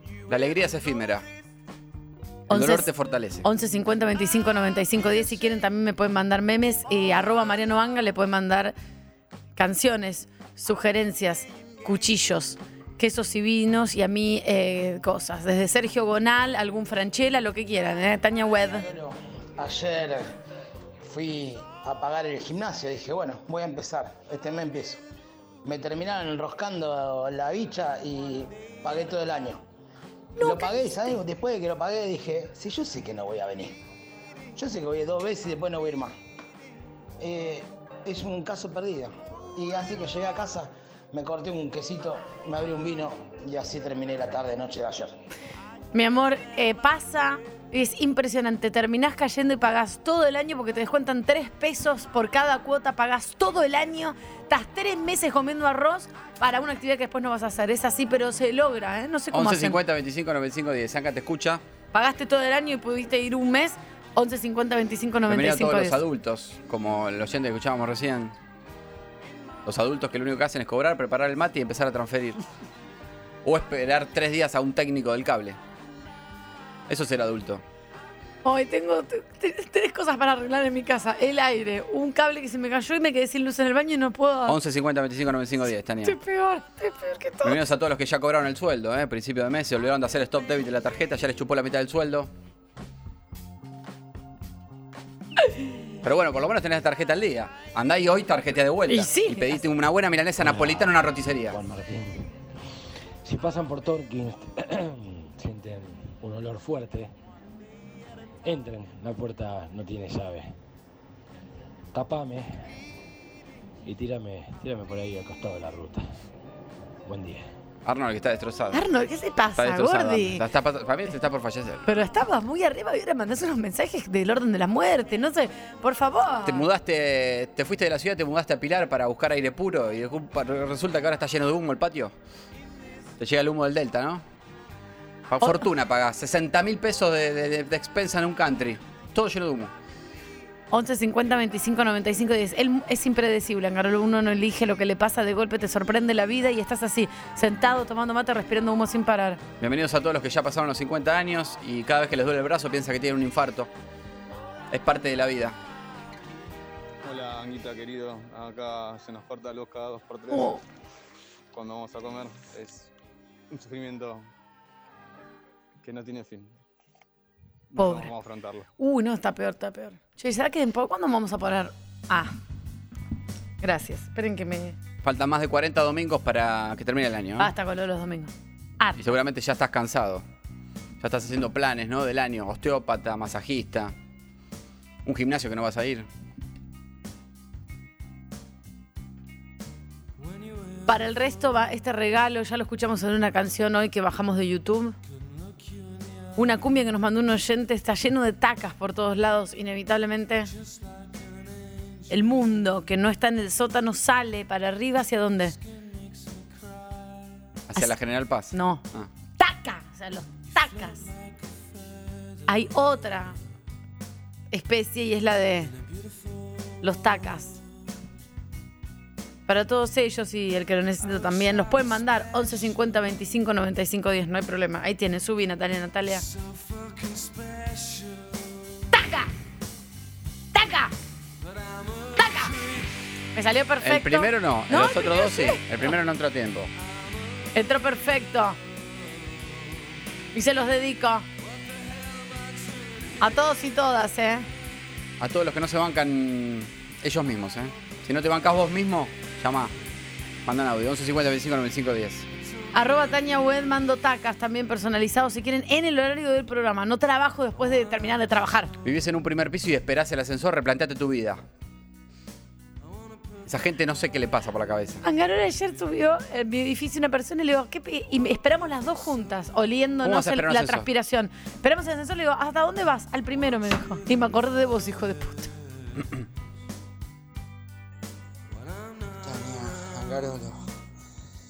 La alegría es efímera. El Once- dolor te fortalece. 11 50 25 95 10. Si quieren, también me pueden mandar memes. Y arroba Mariano Vanga le pueden mandar canciones, sugerencias, cuchillos, quesos y vinos. Y a mí, eh, cosas. Desde Sergio Gonal, algún Franchella, lo que quieran. ¿eh? Tania Webb. Ayer fui a pagar el gimnasio. Dije, bueno, voy a empezar. Este mes empiezo. Me terminaron enroscando la bicha y pagué todo el año. lo pagué, y ¿sabes? Después de que lo pagué dije, sí, yo sé que no voy a venir. Yo sé que voy dos veces y después no voy a ir más. Eh, es un caso perdido. Y así que llegué a casa, me corté un quesito, me abrí un vino y así terminé la tarde, noche de ayer. Mi amor, eh, pasa. Es impresionante. Terminás cayendo y pagás todo el año porque te descuentan tres pesos por cada cuota. Pagás todo el año. Estás tres meses comiendo arroz para una actividad que después no vas a hacer. Es así, pero se logra, ¿eh? No sé cómo 11 hacen. 50 25 95 10. Sanca te escucha. Pagaste todo el año y pudiste ir un mes. 11, 50, 25, Bienvenido a 95. todos los 10. adultos, como el oyente que escuchábamos recién. Los adultos que lo único que hacen es cobrar, preparar el mate y empezar a transferir. O esperar tres días a un técnico del cable. Eso es ser adulto. Hoy tengo t- t- tres cosas para arreglar en mi casa. El aire, un cable que se me cayó y me quedé sin luz en el baño y no puedo... 11 50 25 95 10, Tania. Estoy peor, estoy peor que todo. Bienvenidos a todos los que ya cobraron el sueldo, ¿eh? Principio de mes, se olvidaron de hacer stop debit de la tarjeta, ya les chupó la mitad del sueldo. Pero bueno, por lo menos tenés la tarjeta al día. Andá y hoy tarjeta de vuelta. Y sí. pediste una buena milanesa napolitana en una roticería. Si pasan por Torkins, sienten un olor fuerte, entren, la puerta no tiene llave. Tapame y tírame, tírame por ahí al costado de la ruta. Buen día. Arnold que está destrozado. Arnold, ¿qué se Está pasa, destrozado. Gordi? Está- está- para mí está por fallecer. Pero estabas muy arriba y ahora mandás unos mensajes del orden de la muerte, no sé. Por favor. Te mudaste, te fuiste de la ciudad, te mudaste a Pilar para buscar aire puro y de culpa- resulta que ahora está lleno de humo el patio. Te llega el humo del Delta, ¿no? Pa- Fortuna pagás, 60 mil pesos de, de- de- de expensa en un country. Todo lleno de humo. 11 50 25 95 10. Él es impredecible, Angarolo. Uno no elige lo que le pasa, de golpe te sorprende la vida y estás así, sentado, tomando mate, respirando humo sin parar. Bienvenidos a todos los que ya pasaron los 50 años y cada vez que les duele el brazo piensa que tienen un infarto. Es parte de la vida. Hola, Anguita, querido. Acá se nos corta la luz cada dos por tres. Cuando vamos a comer es un sufrimiento que no tiene fin. No Pobre. sabemos cómo afrontarlo. Uy, no, está peor, está peor. Che, ¿sabes qué? ¿Cuándo vamos a parar? Ah. Gracias. Esperen que me. Faltan más de 40 domingos para que termine el año. ¿eh? Basta con lo de los domingos. Y seguramente ya estás cansado. Ya estás haciendo planes, ¿no? Del año. Osteópata, masajista. Un gimnasio que no vas a ir. Para el resto va este regalo, ya lo escuchamos en una canción hoy que bajamos de YouTube. Una cumbia que nos mandó un oyente, está lleno de tacas por todos lados, inevitablemente. El mundo que no está en el sótano sale para arriba, ¿hacia dónde? Hacia la General Paz. No. Ah. ¡Taca! O sea, los tacas. Hay otra especie y es la de los tacas. Para todos ellos y el que lo necesita también, los pueden mandar 11 50 25 95 10, no hay problema. Ahí tienen, subí Natalia, Natalia. ¡Taca! ¡Taca! ¡Taca! Me salió perfecto. El primero no, No, los el otros dos sí. primero El primero no entró a tiempo. Entró perfecto. Y se los dedico. A todos y todas, ¿eh? A todos los que no se bancan ellos mismos, ¿eh? Si no te bancas vos mismo, llama. Mandan audio. 11 50 25 95 10. Arroba Tania Wed, mando tacas también personalizados si quieren en el horario del programa. No trabajo después de terminar de trabajar. Vivís en un primer piso y esperás el ascensor, replanteate tu vida. Esa gente no sé qué le pasa por la cabeza. Angarola ayer subió en mi edificio una persona y le digo, ¿qué pe- y me- esperamos las dos juntas, ¿Cómo oliéndonos vas a el- esperar un la ascensor? transpiración. Esperamos el ascensor, le digo, ¿hasta dónde vas? Al primero me dijo. Y me acordé de vos, hijo de puta. Angarolo.